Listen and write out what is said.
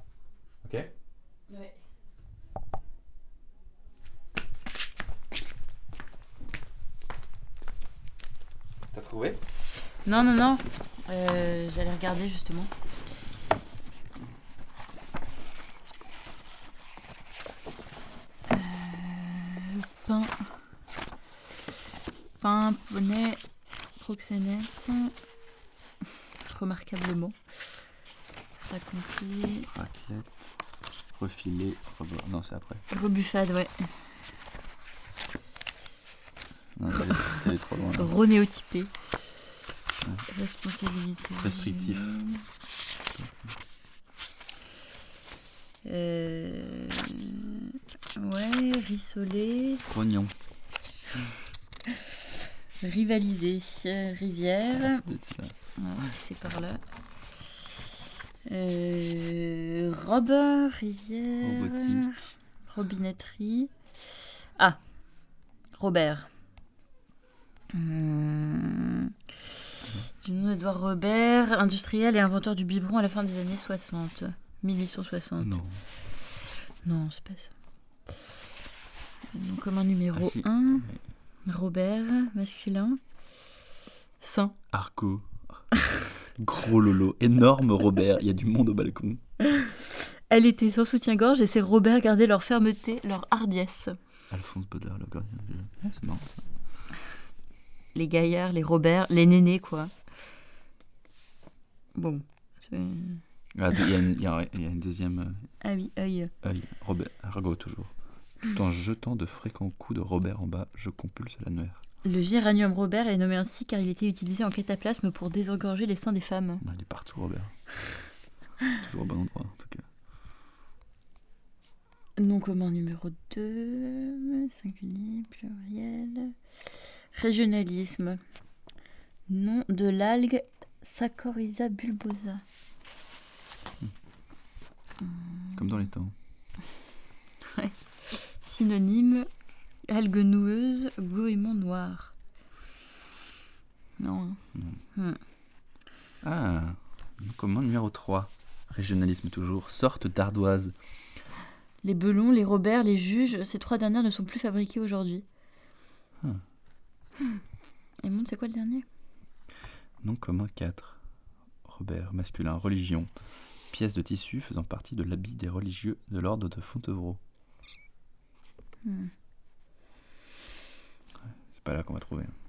Ok. Ouais. T'as trouvé Non, non, non. Euh, J'allais regarder justement. Euh, pain. Pain, poney, proxénète. Remarquablement. Accompli. Raclette, refilé, rebord. Oh, bah, Non, c'est après. Rebuffade, ouais. Non, t'es allé- t'es allé trop loin. là. Renéotypé. Responsabilité. Restrictif. Euh, Ouais, rissolé, Grognon. rivalisé, euh, rivière, Ah, c'est- c'est là. Ouais, c'est par là. Euh, robe, rivière, Robotique. robinetterie. Ah, Robert. Hmm. Du nom d'Edouard Robert, industriel et inventeur du biberon à la fin des années 60. 1860. Non. Non, c'est pas ça. Donc, commun numéro Ah, si. 1, Ouais. Robert, masculin. Saint. Arco. Gros Lolo. Énorme Robert. Il y a du monde au balcon. Elle était sans soutien-gorge et ses Robert gardaient leur fermeté, leur hardiesse. Alphonse Baudard, le gardien du jeu. Ah, c'est marrant. ça. Les gaillards, les Robert, les nénés, quoi. Bon. c'est- Ah, Il y, a une- il y a- il y a une deuxième. euh, Ah oui, œil. Œil, Robert, Argo toujours. Tout en jetant de fréquents coups de Robert en bas, je compulse l'annuaire. Le géranium Robert est nommé ainsi car il était utilisé en cataplasme pour désengorger les seins des femmes. Ouais, Il est partout, Robert. toujours au bon endroit, en tout cas. Nom commun numéro 2, singulier, pluriel. Régionalisme. Nom de l'algue Saccharisa bulbosa. Comme dans les temps. Synonyme algue noueuse, goémon noir. Non. hein. Ah, comment numéro 3 Régionalisme toujours, sorte d'ardoise. Les belons, les Robert, les juges, ces trois dernières ne sont plus fabriquées aujourd'hui. Hmm. Hmm. Et montre, c'est quoi le dernier Non commun 4. Robert, masculin, religion. Pièce de tissu faisant partie de l'habit des religieux de l'ordre de Fontevraud. Hmm. C'est pas là qu'on va trouver.